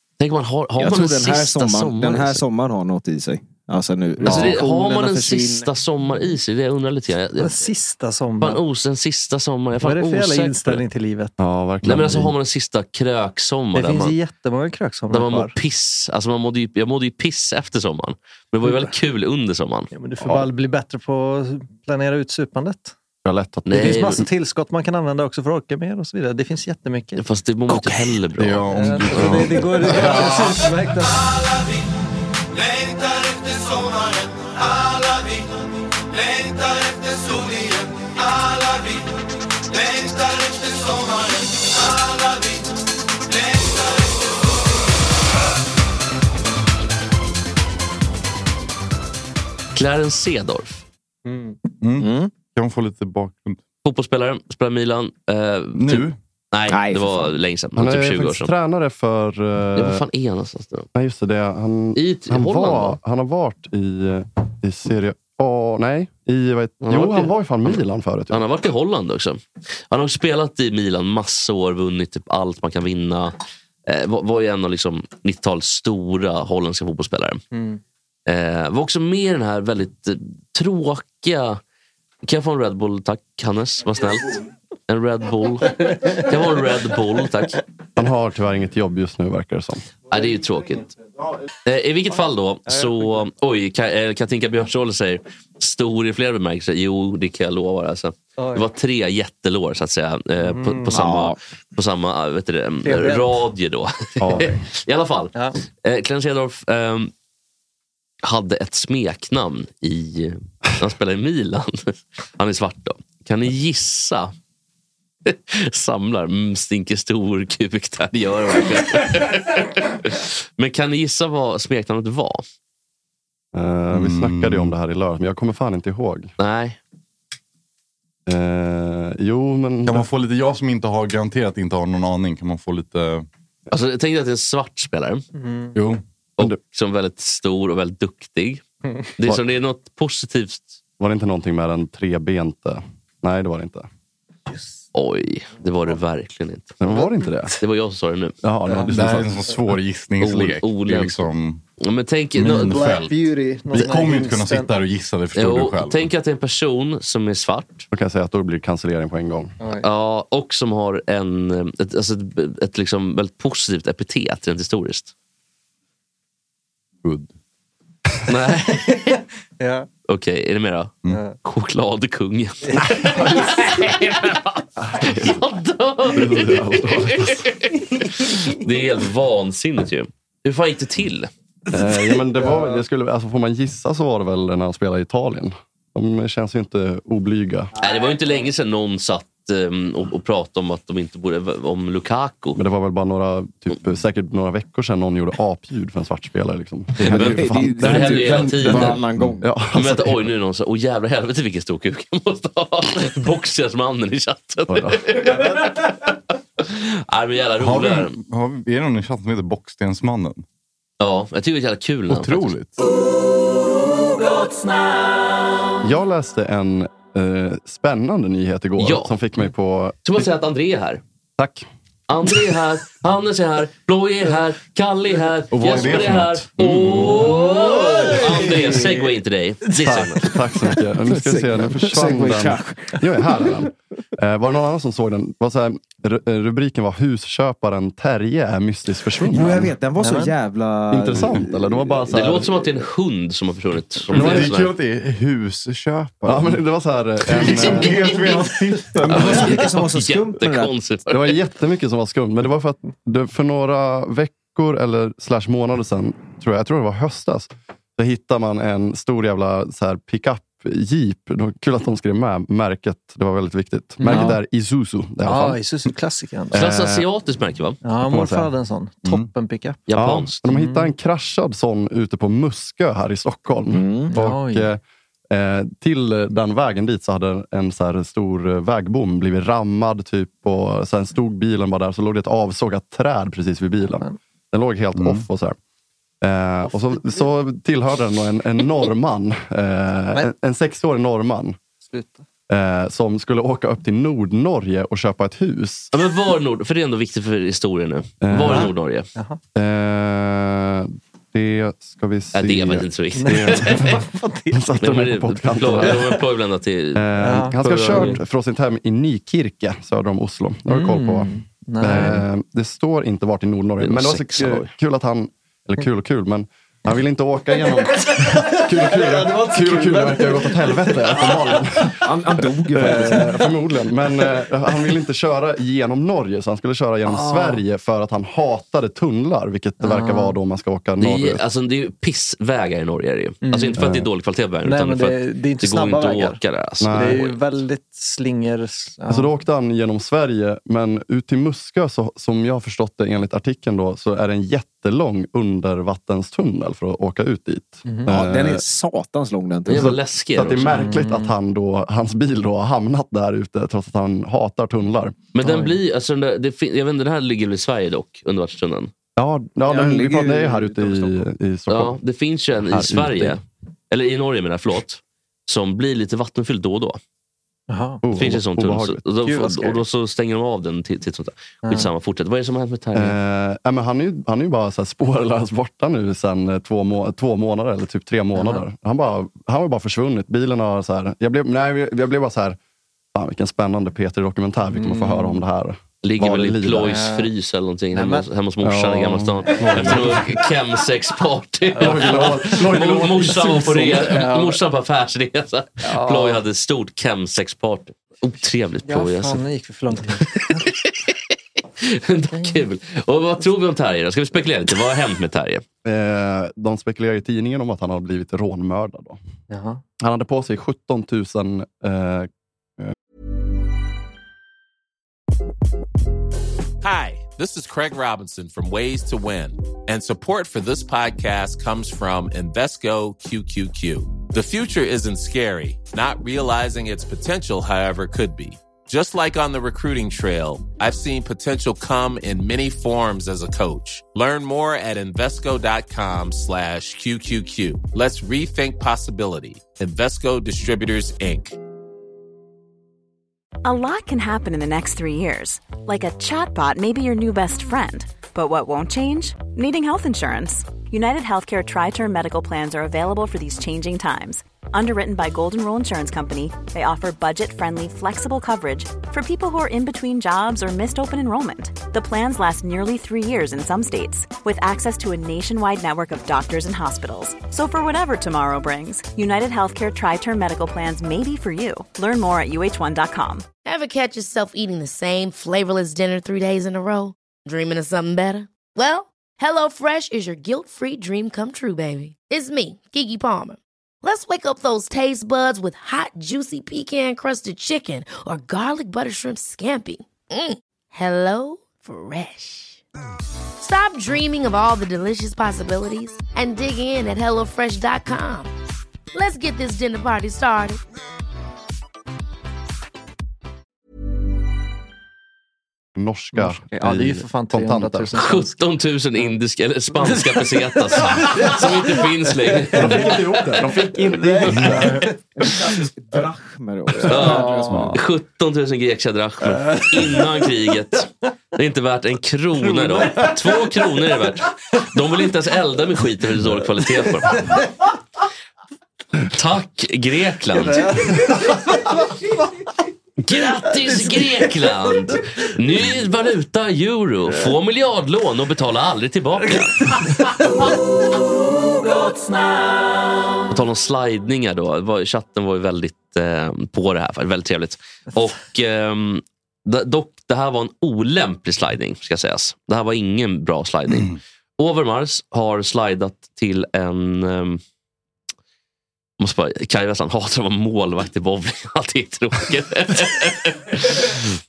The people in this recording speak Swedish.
Tänk om man har, har jag man tror en den här, sista sommaren, sommaren den i här sig? sommaren har något i sig. Alltså nu. Alltså det, har man restriktionerna en försvinner. sista sommar i sig? Det jag undrar lite grann. Jag- jag- Den sista Fan, sommaren. os, en sista sommar. Jag Vad är det för fan jävla osäker. inställning till livet? Ja, Nej, men alltså, har man en sista kröksommar Det där finns man, jättemånga där man kröksommar mår kvar. piss. Alltså, man mådde ju, jag mådde ju piss efter sommaren. Men det var ju väldigt kul under sommaren. Ja, men Du får bara bli bättre på att planera ut supandet. Nej, det finns massa men- tillskott man kan använda också för att orka mer och så vidare. Det finns jättemycket. Fast det mår man inte heller bra om- Ja, alltså, det- det går- det går alldeles utmärkt Clarence Cedorf. Mm. Kan man få lite bakgrund? Fotbollsspelare, spelar Milan. Eh, Nu? Typ, nej, Nej, det för var fan. länge sedan. Han Det var är typ 20 år faktiskt sedan. tränare för... Ja, vad fan är han någonstans då? Nej, just det. det är- han, I han, Holland, var, va? han har varit i, i Serie A. Nej, i... Vad heter, Han har jo, varit i- han var ju fan Milan förut. Han har varit i Holland också. Han har spelat i Milan massa år, vunnit typ allt man kan vinna. Eh, var, var ju en av liksom 90-talets stora holländska fotbollsspelare. Eh, var också med i den här väldigt eh, tråkiga... Kan jag få en Red Bull tack, Hannes? Vad snällt. En Red Bull. Kan jag få en Red Bull tack? Han har tyvärr inget jobb just nu verkar det som. Nej, det är ju tråkigt. Eh, I vilket fall då, så... Oj, Ka- eh, Katinka Björnsål säger stor i flera bemärkelser. Jo, det kan jag lova. Alltså. Det var tre jättelår så att säga, eh, på, Mm. på samma, på samma eh, vet du, det, em, Trevligt. radie. Då. Ja. I alla fall, eh, Clarence Hedorf ehm, hade ett smeknamn i, när han spelade i Milan. Han är svart då. Kan ni gissa? Samlar, mm, stinker stor kuk där, det gör det verkligen. Men kan ni gissa vad smeknamnet var? Eh, Vi snackade ju om det här i lördags, men jag kommer fan inte ihåg. Eh, Nej. jo, men... Kan man få lite... Jag som inte har garanterat inte har någon aning, kan man få lite... Alltså, tänk dig att det är en svart spelare. Mm. Jo. Och som väldigt stor och väldigt duktig. Det är som det är något positivt. Var det inte någonting med den trebente? Nej, det var det inte. Oj, det var det verkligen inte. Men var det inte det? Det var jag som sa det nu. Jaha, det var du som Det här sa är en sån svår gissningslek. O- Det är olämpligt. liksom... Ja, men tänk, Minfält. Du kommer ju inte kunna sitta här och gissa, det förstår Jo, du själv. Tänk att det är en person som är svart. Då kan jag säga att då blir det cancellering på en gång. Ja, och som har en, eh, ett, alltså ett, ett liksom väldigt positivt epitet rent historiskt. Good. Nej. Ja. Okej, är det med då? Chokladkungen. jag dör! det är helt vansinnigt ju. Hur fan gick det till? Eh, ja, men det var, det skulle, alltså, får man gissa så var det väl när han spelade i Italien. De känns ju inte oblyga. Nej, det var ju inte länge sedan någon satt ehm, och, och pratade om att de inte borde... Om Lukaku. Men det var väl bara några, typ, säkert några veckor sedan någon gjorde apljud för en svart spelare. Liksom. Det händer ju för fan. det händer ju hela tiden. Varannan gång. Ja, Ja, men vänta, oj, nu är någon så här, åh jävla helvete vilken stor kuk jag måste ha. Boxersmannen i chatten. Nej, men jävla Har vi, rolig. har vi, är det någon i chatten som heter Bockstensmannen? Ja, jag tycker det är jävla kul. namn, Otroligt. Jag läste en eh, spännande nyhet igår Ja. som fick mig på... Tror man säger att André är här. Tack. André är här, Hannes är här, Bloj är här, Kalle är här, Och vad är det Jesper för Mm. är här. Åh! André, segway till dig. Det är segway. Tack, tack så mycket. Nu ska vi se, nu försvann Segway den. krasch. Jo, här är den. Eh, var det någon annan som såg den? Det Var så här, ru- eh, rubriken var Husköparen Terje är mystiskt försvunnen. Jo, jag vet. Den var så Nämen. jävla... Intressant, eller? Det var bara så Det här... låter som att det är en hund som har försvunnit. Som Men det är en sån här- kul att det är husköpare. Ja, men det var så här... eh, En, Liksom helt vid hans titeln. Det var så mycket som var så skumt med det där. Jättekonstigt. Det var jättemycket som var skumt. Men det var för att det, för några veckor eller slash månader sedan, tror jag, jag tror det var höstas, så hittar man en stor jävla så här pickup Jeep. Det var Kul att de skrev med märket. Det var väldigt viktigt. Märket Ja. är Isuzu. i alla Ja, fall. Isuzu-klassikern. Klass asiatiskt märke, va? Ja, man morfar säga. hade en sån. Mm. Toppen pickup. Ja, men de hittade en kraschad sån ute på Muskö här i Stockholm. Och, Oj. eh, eh, till den vägen dit så hade en så här stor eh, vägbom blivit rammad. Typ, och sen stod bilen bara där så låg det ett avsågat träd precis vid bilen. Den låg Mm. helt off. och så här. Eh, och så, så tillhörde den då en, en norrman. Eh, en, en sexårig norrman. Eh, som skulle åka upp till Nordnorge och köpa ett hus. Ja, men var Nord... För det är ändå viktigt för historien nu. Var Eh. är Nordnorge? Eh, det ska vi se. Ja, det var inte så viktigt. Han satte Nej, men mig det- på pottkanten. ploj- ja, men ploj blandat till- Eh, Ja. Han ska ha kört från sitt hem i Nykirke, söder om Oslo. Det har du koll på va? Mm, nej. Eh, det står inte vart i Nordnorge. Det var Men det var så sex kul, år. kul att han... Eller kul och kul, men han ville inte åka igenom... Kul och kul. Ja, det var inte Kul och kul. kul. Det verkar ha gått åt helvete. uppenbarligen. Han, han dog ju Eh, faktiskt. förmodligen. Men eh, han ville inte köra genom Norge, så han skulle köra genom Ah. Sverige för att han hatade tunnlar, vilket det verkar Ah. vara då man ska åka Det är, ju- norrut. alltså, det är ju pissvägar i Norge. Är det ju. Mm. Alltså, inte för att det är Eh. dålig kvalitet på vägen, Nej, utan men för det- att det är inte går snabba inte att vägar. åka där. Alltså. Nej. Det är ju väldigt slinger... Ja. Så då åkte han genom Sverige, men ut till Muskö, så, som jag har förstått det enligt artikeln, då, så är det en jättelång undervattenstunnel för att åka ut dit. Mhm. Ja, den är Eh, satans lång den. så- Så att det är Mm. märkligt att han då, hans bil då har hamnat där ute, trots att han hatar tunnlar. Men den blir... Alltså, den, där, det, fin- jag vet inte, den här ligger väl i Sverige dock, undervattenstunneln? Ja, ja, den den, vi ligger pratar, det är ju ju här ute i, i Stockholm. Ja, det finns ju en Här i Sverige, ute. eller i Norge menar jag, förlåt, som blir lite vattenfylld då och då. Oh, det finns en sån tunnel. Så, och, då, Gud, vad och scary. då så stänger de av den till, till sånt där. Skitsamma, fortsätt. Vad är det som har hänt med Terje? Eh, nej, men han, är ju, han är ju bara så här spårlöst borta nu sen eh, två, må- två månader, eller typ tre månader. Han bara, han har bara försvunnit. Bilen har så här, jag, blev, nej, jag blev bara så här, fan vilken spännande Peter dokumentär vi kommer få Mm. höra om det här. Ligger Vad väl det i lider. Ploys frys eller någonting hemma, hos- hemma hos morsan i Ja. Gamla stan. Efter något chemsex-party. Mor- Morsan var på re- morsan på affärsresa. Ploy hade ett stort chemsex-party. Otrevligt Ja, Ploy. alltså. fan, nu gick vi för långt. Kul. Och vad tror vi om Terje då? Ska vi spekulera lite? Vad har hänt med Terje? Eh, de spekulerar i tidningen om att han har blivit rånmördad. Då. Jaha. Han hade på sig 17 000 eh, Hi, this is Craig Robinson from Ways to Win, and support for this podcast comes from Invesco QQQ. The future isn't scary, not realizing its potential, however, could be. Just like on the recruiting trail, I've seen potential come in many forms as a coach. Learn more at Invesco.com slash QQQ. Let's rethink possibility. Invesco Distributors, Inc. A lot can happen in the next three years. Like a chatbot may be your new best friend. But what won't change? Needing health insurance. United Healthcare Tri Term Medical Plans are available for these changing times. Underwritten by Golden Rule Insurance Company, they offer budget friendly, flexible coverage for people who are in between jobs or missed open enrollment. The plans last nearly three years in some states, with access to a nationwide network of doctors and hospitals. So, for whatever tomorrow brings, United Healthcare Tri Term Medical Plans may be for you. Learn more at uh1.com. Ever catch yourself eating the same flavorless dinner three days in a row? Dreaming of something better? Well, HelloFresh is your guilt-free dream come true, baby. It's me, Gigi Palmer. Let's wake up those taste buds with hot, juicy pecan-crusted chicken or garlic butter shrimp scampi. Mm. Hello Fresh. Stop dreaming of all the delicious possibilities and dig in at HelloFresh.com. Let's get this dinner party started. Norska. Ja, det är ju i för fan kontanter. 300 000 17 000 indiska eller spanska pesetas som inte finns längre. De fick inte ihop det. De fick inte ihop det. Drachmer också. Ja. 17 000 grekiska drachmer innan kriget. Det är inte värt en krona idag. Två kronor är det värt. De vill inte ens elda med skiten för det är dålig kvalitet på dem. Tack Grekland! Grattis Grekland! Ny valuta euro. Få miljardlån och betala aldrig tillbaka. På tal om slidningar då. det Var, chatten var ju väldigt eh, på det här. faktiskt. Väldigt trevligt. Och ehm, d- Dock, det här var en olämplig sliding, ska sägas. Det här var ingen bra sliding. Overmars har slidat till en... ehm, Måste bara, Kaj Westland hatar att vara målvakt i bowling. Alltid är tråkigt.